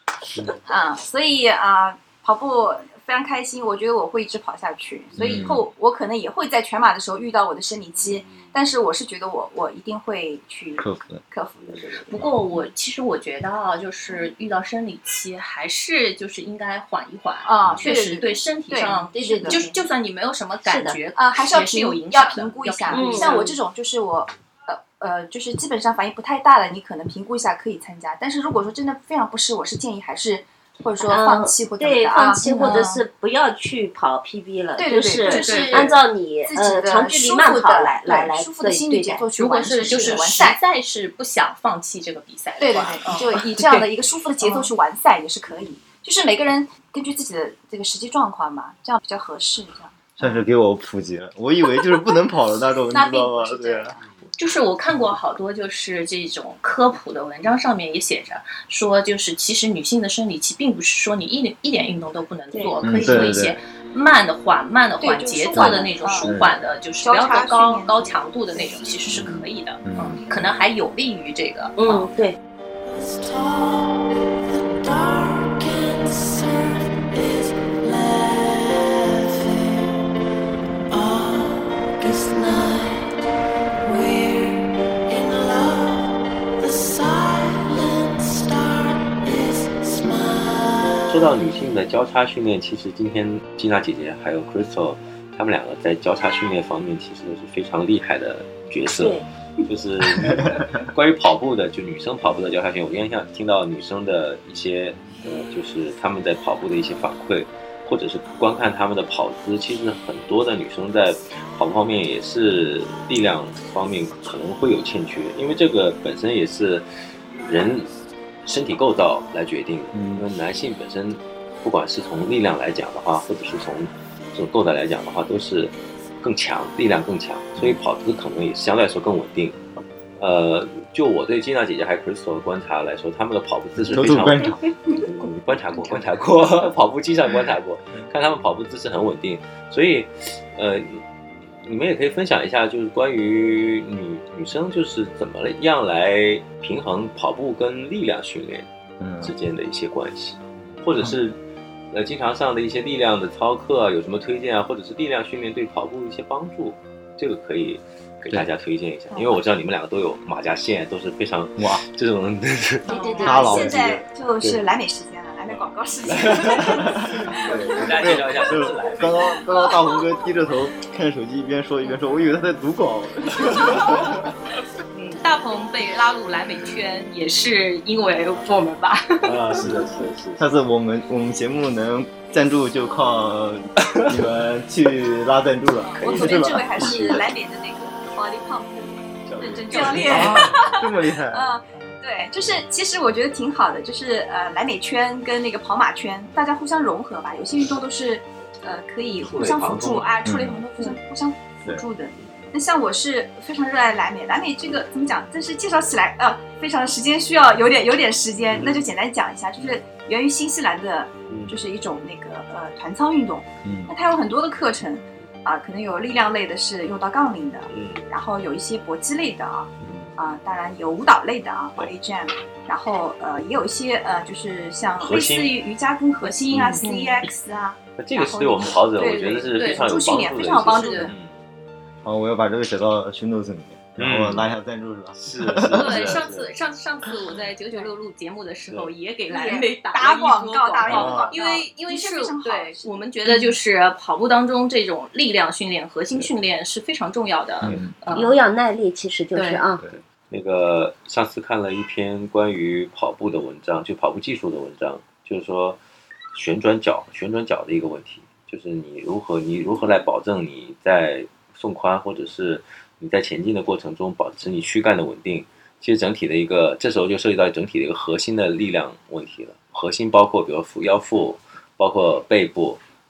嗯，所以啊、跑步非常开心，我觉得我会一直跑下去。所以以嗯后我可能也会在全马的时候遇到我的生理期，嗯但是我是觉得我我一定会去克服的，克服的。对对对不过我其实我觉得啊，就是遇到生理期，还是就是应该缓一缓啊确对实对对身体对上，对对对就是就算你没有什么感觉啊，还是要也是评有影要响的评估一下。要评估一下像我这种，就是我呃呃，就是基本上反应不太大的，你可能评估一下可以参加。但是如果说真的非常不适，我是建议还是或者说嗯放弃或怎么对的啊放弃，嗯或者是不要去跑 PB 了，对对对是就是按照你自呃己的长距离舒慢服跑的来对来来舒服的对心理对节待奏去如果完是成就这是个完实赛。在是不想放弃这个比赛对的对话，对，嗯 就以这样的一个舒服的嗯节奏去完赛也是可以。就是每个人根据自己的这个实际状况嘛，这样比较合适。这样算是给我普及了。我以为就是不能跑的那种，你那知并道不吗是？这对样啊，就是我看过好多就是这种科普的文章，上面也写着说，就是其实女性的生理期并不是说你一点一点运动都不能做，对可以嗯对做一些慢的、缓慢的、对缓就是节舒奏缓的的那种嗯舒缓的，就是不要交叉做高训练高强度的那种，其实是可以的，嗯可能还有利于这个，嗯，对， Dark and sun is laughing. August night, we're in love. The silent star is smiling. 说到女性的交叉训练，其实今天金娜姐姐还有 Crystal，她们两个在交叉训练方面其实都是非常厉害的角色对。就是关于跑步的，就女生跑步的交叉训练，我经常想听到女生的一些，呃，就是她们在跑步的一些反馈，或者是观看她们的跑姿。其实很多的女生在跑步方面也是力量方面可能会有欠缺，因为这个本身也是人身体构造来决定的。嗯因为男性本身，不管是从力量来讲的话，或者是从这种构造来讲的话，都是更强，力量更强，所以跑姿可能也相对来说更稳定。呃，就我对金娜姐姐还有 Crystal 的观察来说，她们的跑步姿势都非是常观察，嗯观察过，观察过， 跑步机上观察过，看他们跑步姿势很稳定，所以，呃，你们也可以分享一下，就是关于女女生就是怎么样来平衡跑步跟力量训练嗯之间的一些关系，或者是呃经常上的一些力量的操课啊，有什么推荐啊，或者是力量训练对跑步一些帮助，这个可以给大家推荐一下，因为我知道你们两个都有马甲线，都是非常哇，这种 对对对大佬嗯现级在的就是来美时间了，来美广告时间。给大家介 绍一下怎么来的。刚刚刚刚大红哥低着头看手机，一边说一边说，我以为他在读稿。大鹏被拉入莱美圈也是因为我们吧，啊，是的，是的，是的。下次我们我们节目能赞助就靠你们去拉赞助了，我是左边这位吧？啊还是来美的那个 Body Pump 认真教练。啊， 这么厉害！嗯，对，就是其实我觉得挺好的，就是呃，莱美圈跟那个跑马圈，大家互相融合吧。有些运动都是呃可以互相辅助啊，触类旁通，互相互相辅助的。那像我是非常热爱莱美，莱美这个怎么讲？但是介绍起来呃，非常时间需要有点有点时间，那就简单讲一下，就是源于新西兰的，就是一种那个呃团操运动。嗯那它有很多的课程啊，可能有力量类的是用到杠铃的，嗯，然后有一些搏击类的啊，啊、当然有舞蹈类的啊，body jam，然后呃也有一些呃就是像核类似心于瑜伽跟核心啊、嗯 CEX 啊，那这个是对我们跑者，我觉得是非常有帮助的一些事情。嗯对好，我要把这个写到 s h i n o 里面，然后嗯拉一下赞助是吧？是 的，是的 是的啊对，上次上上次我在九九六录节目的时候，也给也蓝莓打打了一广波告，打广了一波告广广告，因为因为的确是非常好对，是我们觉得就是跑步当中这种力量训练、核心训练是非常重要的。嗯，呃有氧耐力其实就是对啊，那个上次看了一篇关于跑步的文章，就跑步技术的文章，就是说旋转脚、旋转脚的一个问题，就是你如何你如何来保证你在送髋或者是你在前进的过程中保持你躯干的稳定。其实整体的一个，这时候就涉及到整体的一个核心的力量问题了。核心包括比如腹腰腹，包括背部，